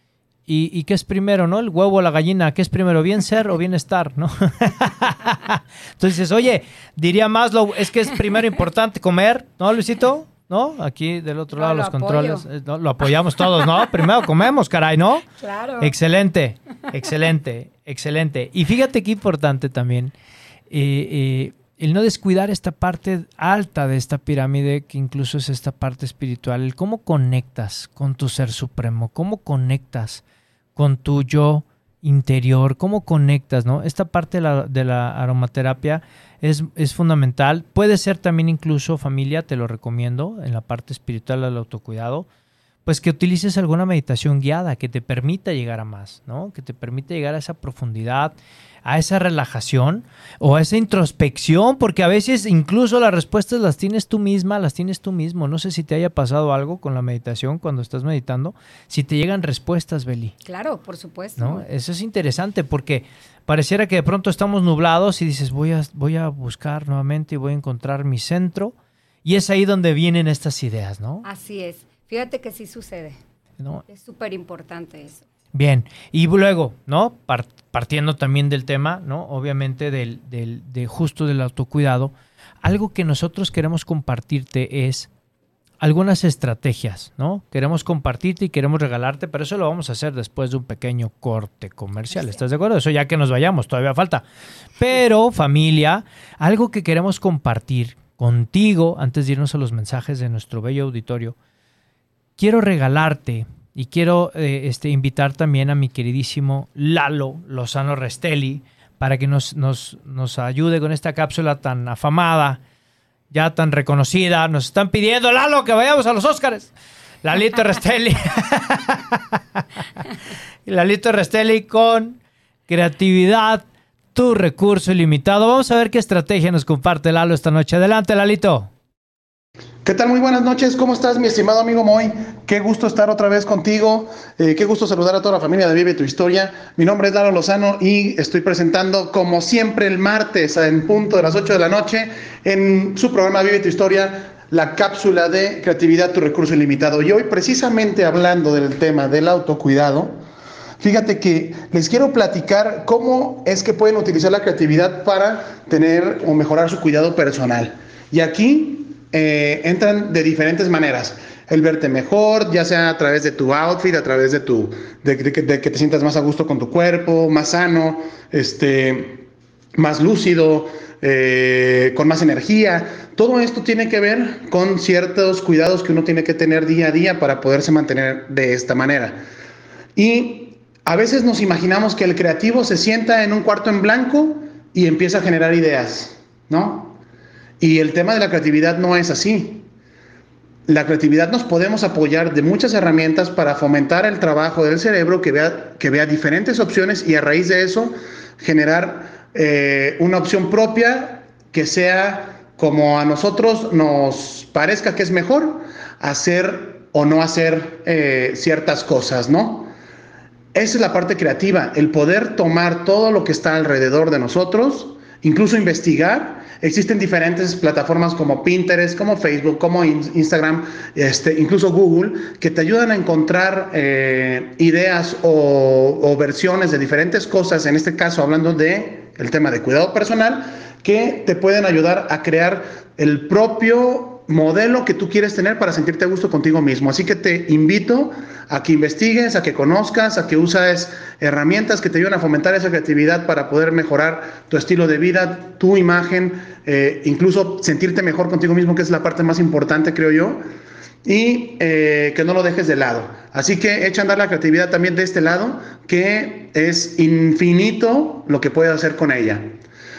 ¿y, qué es primero, no? El huevo o la gallina, ¿qué es primero, bien ser o bienestar, no? Entonces oye, diría Maslow, es que es primero importante comer, ¿no, Luisito? ¿No? Aquí del otro lado los controles, eh, lo apoyamos todos, ¿no? Primero comemos, caray, ¿no? Claro. Excelente, excelente, excelente. Y fíjate qué importante también eh, eh, el no descuidar esta parte alta de esta pirámide, que incluso es esta parte espiritual, el cómo conectas con tu ser supremo, cómo conectas con tu yo interior, cómo conectas, ¿no? Esta parte de la, de la aromaterapia es, es, fundamental. Puede ser también incluso familia, te lo recomiendo, en la parte espiritual del autocuidado, pues que utilices alguna meditación guiada que te permita llegar a más, ¿no? Que te permita llegar a esa profundidad, a esa relajación o a esa introspección, porque a veces incluso las respuestas las tienes tú misma, las tienes tú mismo. No sé si te haya pasado algo con la meditación cuando estás meditando, si te llegan respuestas, Beli. Claro, por supuesto. ¿No? Eso es interesante porque pareciera que de pronto estamos nublados y dices, voy a, voy a buscar nuevamente y voy a encontrar mi centro. Y es ahí donde vienen estas ideas, ¿no? Así es. Fíjate que sí sucede. ¿No? Es súper importante eso. Bien, y luego, ¿no? partiendo también del tema, ¿no? Obviamente del, del, de justo del autocuidado, algo que nosotros queremos compartirte es algunas estrategias, ¿no? Queremos compartirte y queremos regalarte, pero eso lo vamos a hacer después de un pequeño corte comercial. ¿Estás de acuerdo? Eso ya que nos vayamos, todavía falta. Pero familia, algo que queremos compartir contigo antes de irnos a los mensajes de nuestro bello auditorio, quiero regalarte y quiero eh, este, invitar también a mi queridísimo Lalo Lozano Restelli para que nos, nos, nos ayude con esta cápsula tan afamada, ya tan reconocida. Nos están pidiendo, Lalo, que vayamos a los Óscares. Lalito Restelli. Lalito Restelli con creatividad, tu recurso ilimitado. Vamos a ver qué estrategia nos comparte Lalo esta noche. Adelante, Lalito. ¿Qué tal? Muy buenas noches. ¿Cómo estás, mi estimado amigo Moy? Qué gusto estar otra vez contigo. Eh, qué gusto saludar a toda la familia de Vive tu Historia. Mi nombre es Lalo Lozano y estoy presentando, como siempre, el martes en punto de las 8 de la noche en su programa Vive tu Historia, la cápsula de creatividad, tu recurso ilimitado. Y hoy, precisamente hablando del tema del autocuidado, fíjate que les quiero platicar cómo es que pueden utilizar la creatividad para tener o mejorar su cuidado personal. Y aquí eh, entran de diferentes maneras. El verte mejor, ya sea a través de tu outfit, a través de tu de, que te sientas más a gusto con tu cuerpo, más sano, este, más lúcido, eh, con más energía. Todo esto tiene que ver con ciertos cuidados que uno tiene que tener día a día para poderse mantener de esta manera. Y a veces nos imaginamos que el creativo se sienta en un cuarto en blanco y empieza a generar ideas, ¿no? Y el tema de la creatividad no es así. La creatividad nos podemos apoyar de muchas herramientas para fomentar el trabajo del cerebro que vea, que vea diferentes opciones y a raíz de eso generar eh, una opción propia que sea como a nosotros nos parezca que es mejor hacer o no hacer eh, ciertas cosas, ¿no? Esa es la parte creativa, el poder tomar todo lo que está alrededor de nosotros, incluso investigar Existen diferentes plataformas como Pinterest, como Facebook, como Instagram, este, incluso Google, que te ayudan a encontrar eh, ideas o, versiones de diferentes cosas, en este caso hablando de el tema de cuidado personal, que te pueden ayudar a crear el propio modelo que tú quieres tener para sentirte a gusto contigo mismo. Así que te invito a que investigues, a que conozcas, a que uses herramientas que te ayuden a fomentar esa creatividad para poder mejorar tu estilo de vida, tu imagen, eh, incluso sentirte mejor contigo mismo, que es la parte más importante, creo yo, y eh, que no lo dejes de lado. Así que echa a andar la creatividad también de este lado, que es infinito lo que puedes hacer con ella.